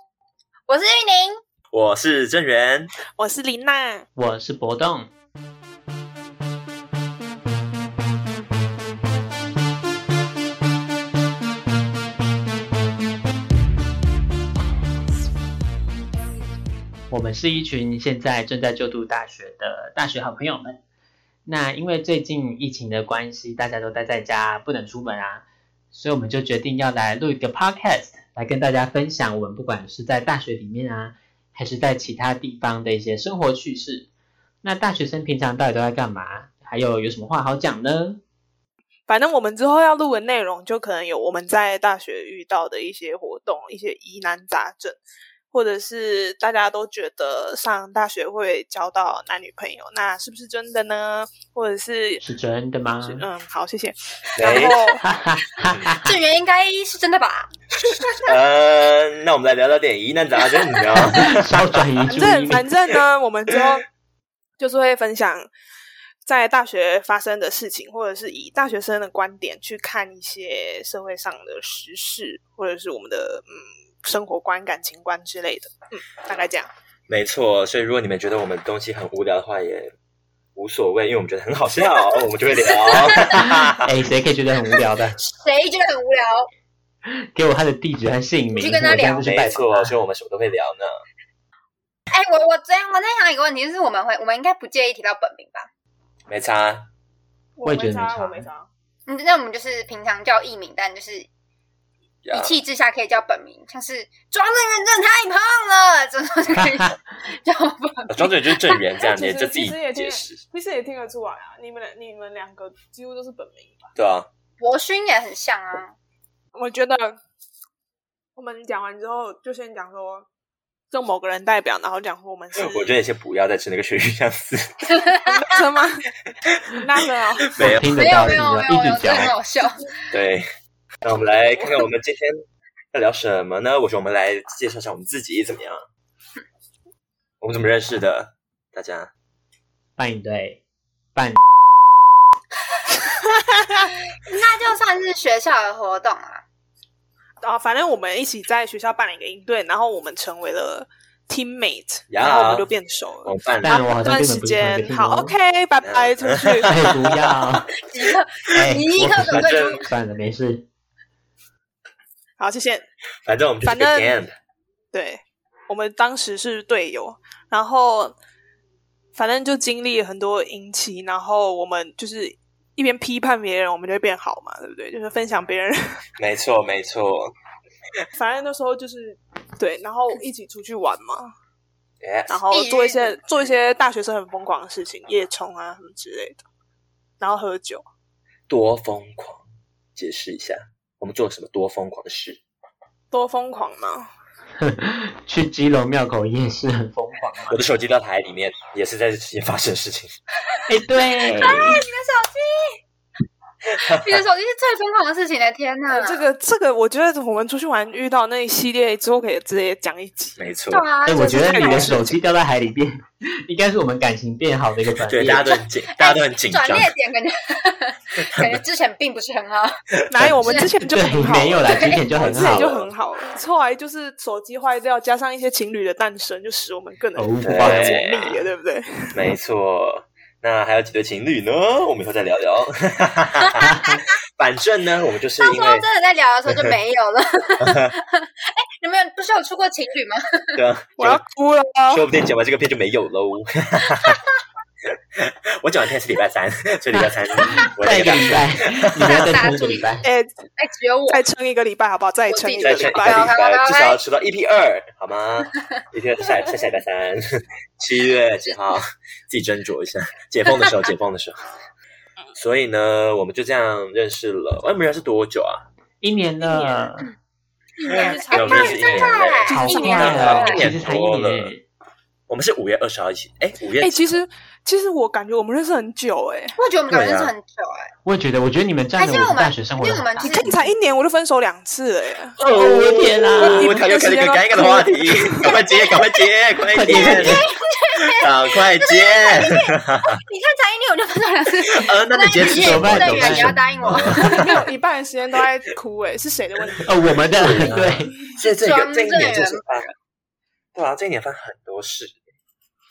我是玉宁。我是郑源。 我是林娜，我是博栋，我们是一群现在正在就读大学的大学好朋友们。那因为最近疫情的关系，大家都待在家，不能出门啊，所以我们就决定要来录一个 podcast，来跟大家分享我们不管是在大学里面啊，还是在其他地方的一些生活趣事。那大学生平常到底都在干嘛？还有有什么话好讲呢？反正我们之后要录的内容，就可能有我们在大学遇到的一些活动、一些疑难杂症，或者是大家都觉得上大学会交到男女朋友，那是不是真的呢？或者是是真的吗？嗯，好，谢谢。哎然后哈哈哈哈！郑源应该是真的吧？呃，那我们来聊聊点疑难杂症，你知道吗？ 稍转 移反注正意反力。正呢，我们之后就是会分享在大学发生的事情，或者是以大学生的观点去看一些社会上的时事，或者是我们的嗯生活观、感情观之类的。嗯，大概这样。没错，所以如果你们觉得我们东西很无聊的话，也无所谓，因为我们觉得很好笑， 我们就会聊。哎，谁可以觉得很无聊的？谁觉得很无聊？给我他的地址和姓名，去跟他聊我下次去没拜访他错，所以我们什么都会聊呢。哎、我我昨天我在想一个问题，就是我们会我们应该不介意提到本名吧？没差，我也觉得没差我没差。嗯，那我们就是平常叫艺名，但就是一呀气之下可以叫本名，像是庄正元真的太胖了，这种就可以叫本名。庄准就是郑源这样， 其你实就自己其实也听解得释，其实也听得出来啊，你们俩你们两个几乎都是本名吧？对啊，博勋也很像啊，我觉得我们讲完之后，就先讲说就某个人代表，然后讲说我们是哎我 觉得你 先不要再吃那个鳕鱼香丝，男生 吗？男生哦，没有听得没有到，没听得有到，没有没一有，直真的很嚼。好笑。对，那我们来看看我们今天要聊什么呢？我说我们来介绍一下我们自己怎么样？我们怎么认识的？大家办一对，办那就算是学校的活动啊，啊，反正我们一起在学校办了一个营队，然后我们成为了 teammate，呀然后我们就变熟我了。们办但我那好像段根时本不是同一个间， team 好哦，OK，拜拜，出 去。哎，不要，即刻哎，你立刻我整不个就算算了，没事。好，谢谢。反正我们就是个反 g 正 a 对，我们当时是队友，然后反正就经历了很多阴气，然后我们就是一边批判别人，我们就会变好嘛，对不对？就是分享别人， 没错没错反正那时候就是对，然后一起出去玩嘛， ，yes，然后做一些做一些大学生很疯狂的事情，夜冲啊什么之类的，然后喝酒。多疯狂！解释一下，我们做了什么多疯狂的事？多疯狂嘛！去基隆庙口夜市很疯狂吗我？的手机掉台里面，也是在这期间发生的事情。哎，对，你的手机是最疯狂的事情的，哎天哪！这个这个，我觉得我们出去玩遇到那一系列之后，可以直接讲一集。没错对，啊，哎，就我是觉得你的手机掉到海里边，应该是我们感情变好的一个转对，变。大家都很紧，大家都很紧张转。捩点，感觉感觉之前并不是很好。哪有我们之前就很对好，没有啦，对之前就很之好前就了。很好了，后来就是手机坏掉，加上一些情侣的诞生，就使我们更能哦更能紧密了，对不对？没错，那还有几对情侣呢？我们以后再聊聊。 反正呢，我们就是到因时候为真的在聊的时候就没有了。哎，你们不是有出过情侣吗？对啊，我要哭了，哦说不定剪完这个片就没有喽。 我剪完片是礼拜三， 所以礼拜 三我再再一个礼拜，你们 要再撑一个礼拜。哎，哎，只有我。再撑一个礼拜好不好？再撑一个再礼撑一个拜，礼拜，至少要吃到 EP 二，好吗？EP 二下下下礼拜三， 七月几号？自己斟酌一下，解封的时候，解封的时候。所以呢，我们就这样认识了。哎我们认识多久啊？一年了，一年就差哎不我们多认识一年了，好一快年哦了，其实才一一年多了年。我们是五月二十号一起，哎，五月哎、其实其实我感觉我们认识很久哎、我也觉得我们感觉对认啊识很久哎、我也觉得，我觉得你们占还了是我我们大学生活因的为我们很大其你实看才一年我就分手两次哎、哦，哦天哪我他又开始一个尴尬的话 题，赶快接，赶快接，快点，赶快接。你看才一年我就分手两次，呃， 那你你接也是怎么办代怎么表办你要答应我，没有一半的时间都在哭哎、是谁的问题？呃，我们的对啊对，这这装个这一正年就是人犯，对啊，这一年犯很多事，